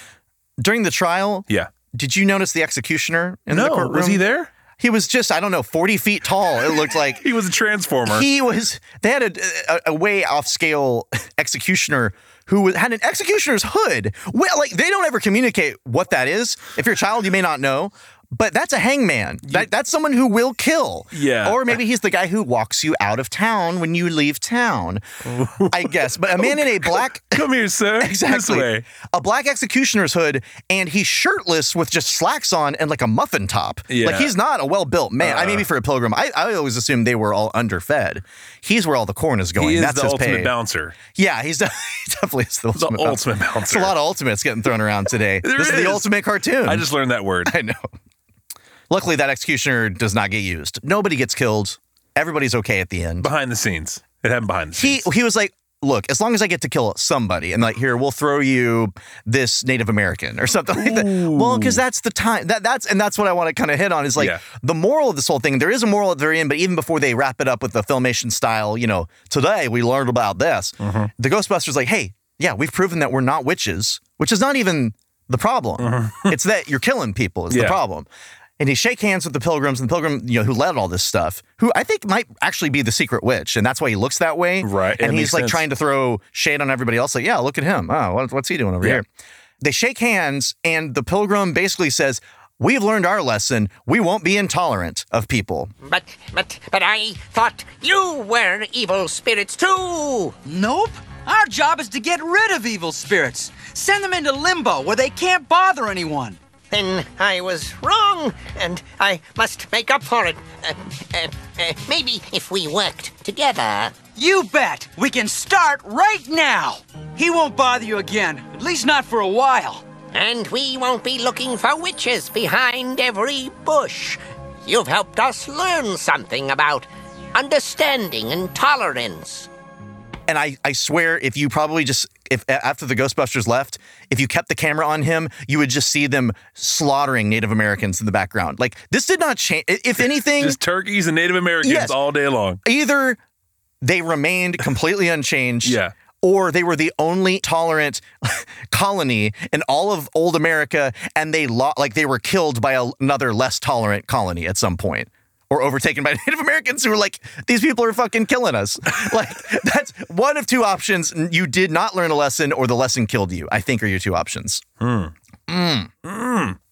During the trial, Yeah. did you notice the executioner in no, the courtroom? was he there? He was just I don't know, forty feet tall. It looked like He was a transformer. he was. They had a, a, a way off scale executioner who was- had an executioner's hood. Well, like they don't ever communicate what that is. If you're a child, you may not know. But that's a hangman. That, that's someone who will kill. Yeah. Or maybe he's the guy who walks you out of town when you leave town. I guess. But a man in a black Come here, sir. This Exactly. way. A black executioner's hood, and he's shirtless with just slacks on and like a muffin top. Yeah. Uh. Like he's not a well built man. I mean, maybe for a pilgrim, I, I always assumed they were all underfed. He's where all the corn is going. He is That's the his ultimate pay. bouncer. Yeah, he's de- he definitely is the The ultimate. bouncer. ultimate bouncer. It's a lot of ultimates getting thrown around today. There this is. is. the ultimate cartoon. I just learned that word. I know. Luckily, that executioner does not get used. Nobody gets killed. Everybody's okay at the end. Behind the scenes. It happened behind the scenes. he he was like look as long as i get to kill somebody and like here we'll throw you this native american or something like that well because that's the time that that's and that's what i want to kind of hit on is like Yeah. the moral of this whole thing there is a moral at the very end but even before they wrap it up with the filmation style you know today we learned about this Mm-hmm. the ghostbusters like hey yeah we've proven that we're not witches which is not even the problem it's that you're killing people is Mm-hmm. Yeah. the problem and he shake hands with the pilgrims and the pilgrim you know who led all this stuff who i think might actually be the secret witch and that's why he looks that way Right, and it he's makes like sense. trying to throw shade on everybody else. Like, yeah, look at him. Oh, what, what's he doing over Yeah. here? They shake hands, and the pilgrim basically says, We've learned our lesson. We won't be intolerant of people. But, but, but I thought you were evil spirits too. Nope. Our job is to get rid of evil spirits. Send them into limbo where they can't bother anyone. Then I was wrong, and I must make up for it. Uh, uh, uh, maybe if we worked together. You bet. We can start right now. He won't bother you again, at least not for a while. And we won't be looking for witches behind every bush. You've helped us learn something about understanding and tolerance. And I, I swear, if you probably just, if a- after the Ghostbusters left, if you kept the camera on him, you would just see them slaughtering Native Americans in the background. Like, this did not change. i- If anything, Just turkeys and Native Americans Yes. all day long. either they remained completely unchanged Yeah. or they were the only tolerant colony in all of old America and they lo- like they were killed by a- another less tolerant colony at some point or overtaken by Native Americans who were like these people are fucking killing us. like that's one of two options you did not learn a lesson or the lesson killed you. I think are your two options. Mm.